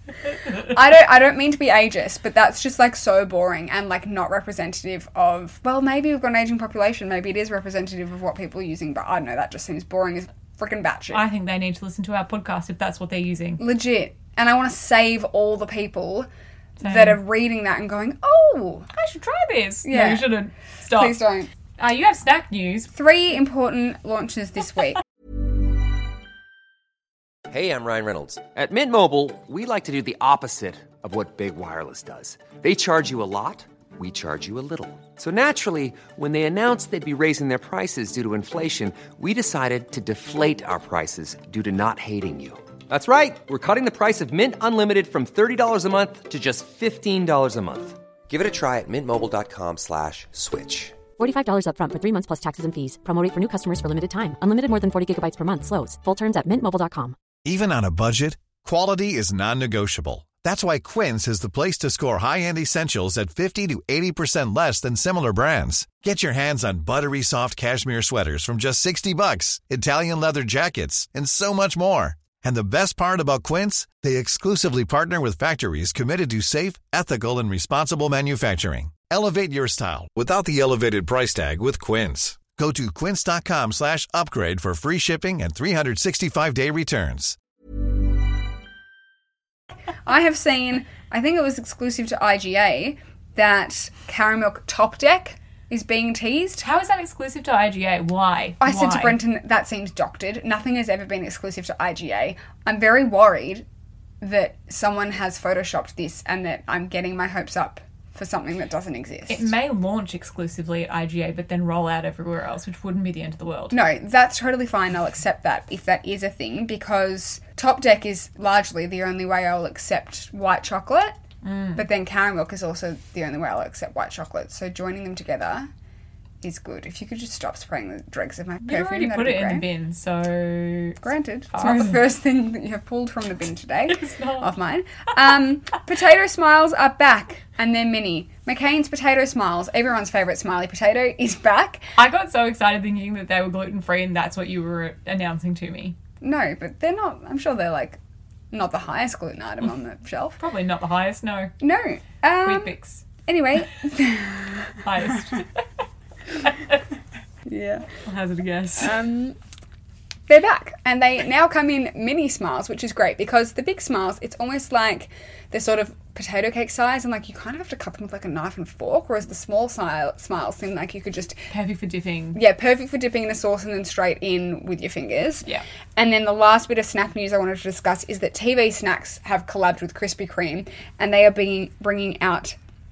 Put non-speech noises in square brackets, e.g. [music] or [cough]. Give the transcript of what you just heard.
I don't I don't mean to be ageist, but that's just like so boring and like not representative of well, maybe we've got an aging population, maybe it is representative of what people are using, but I don't know, that just seems boring as freaking batshit. I think they need to listen to our podcast if that's what they're using. Legit. And I wanna save all the people Same. that are reading that and going, Oh I should try this. Yeah, Yeah. you shouldn't. Stop. please don't. Uh, you have snack news. Three important launches this week. Hey, I'm Ryan Reynolds. At Mint Mobile, we like to do the opposite of what Big Wireless does. They charge you a lot, we charge you a little. So naturally, when they announced they'd be raising their prices due to inflation, we decided to deflate our prices due to not hating you. That's right. We're cutting the price of Mint Unlimited from $30 a month to just $15 a month. Give it a try at mintmobile.com slash switch. $45 upfront for three months plus taxes and fees. Promo rate for new customers for limited time. Unlimited more than 40 gigabytes per month. Slows. Full terms at mintmobile.com. Even on a budget, quality is non-negotiable. That's why Quince is the place to score high-end essentials at 50 to 80% less than similar brands. Get your hands on buttery soft cashmere sweaters from just 60 bucks, Italian leather jackets, and so much more. And the best part about Quince, they exclusively partner with factories committed to safe, ethical, and responsible manufacturing. Elevate your style without the elevated price tag with Quince. Go to quince.com slash upgrade for free shipping and 365-day returns. I have seen, I think it was exclusive to IGA, that Caramilk Top Deck is being teased. How is that exclusive to IGA? Why? I said to Why? Brenton, that seems doctored. Nothing has ever been exclusive to IGA. I'm very worried that someone has photoshopped this and that I'm getting my hopes up for something that doesn't exist. It may launch exclusively at IGA, but then roll out everywhere else, which wouldn't be the end of the world. no, that's totally fine. I'll accept that if that is a thing because Top Deck is largely the only way I'll accept white chocolate. Mm. But then Caramilk is also the only way I'll accept white chocolate. So joining them together is good. If you could just stop spraying the dregs of my perfume, You've already that'd put be it in the great. bin, so Granted, it's Fine. not the first thing that you have pulled from the bin today not. of mine. Um, potato smiles are back, and they're mini. McCain's potato smiles, everyone's favourite smiley potato, is back. I got so excited thinking that they were gluten free, and that's what you were announcing to me. No, but they're not. I'm sure they're like not the highest gluten item on the shelf. Probably not the highest. No, No. Um, Wheat Bix anyway, [laughs] highest. yeah, I'll hazard a guess. um, they're back, and they now come in mini smiles, which is great because the big smiles, it's almost like they're sort of potato cake size, and like you kind of have to cut them with like a knife and fork, whereas the small si- smiles seem like you could just Perfect for dipping. yeah, perfect for dipping in a sauce and then straight in with your fingers. Yeah. And then the last bit of snack news I wanted to discuss is that TV Snacks have collabed with Krispy Kreme and they are bringing, bringing out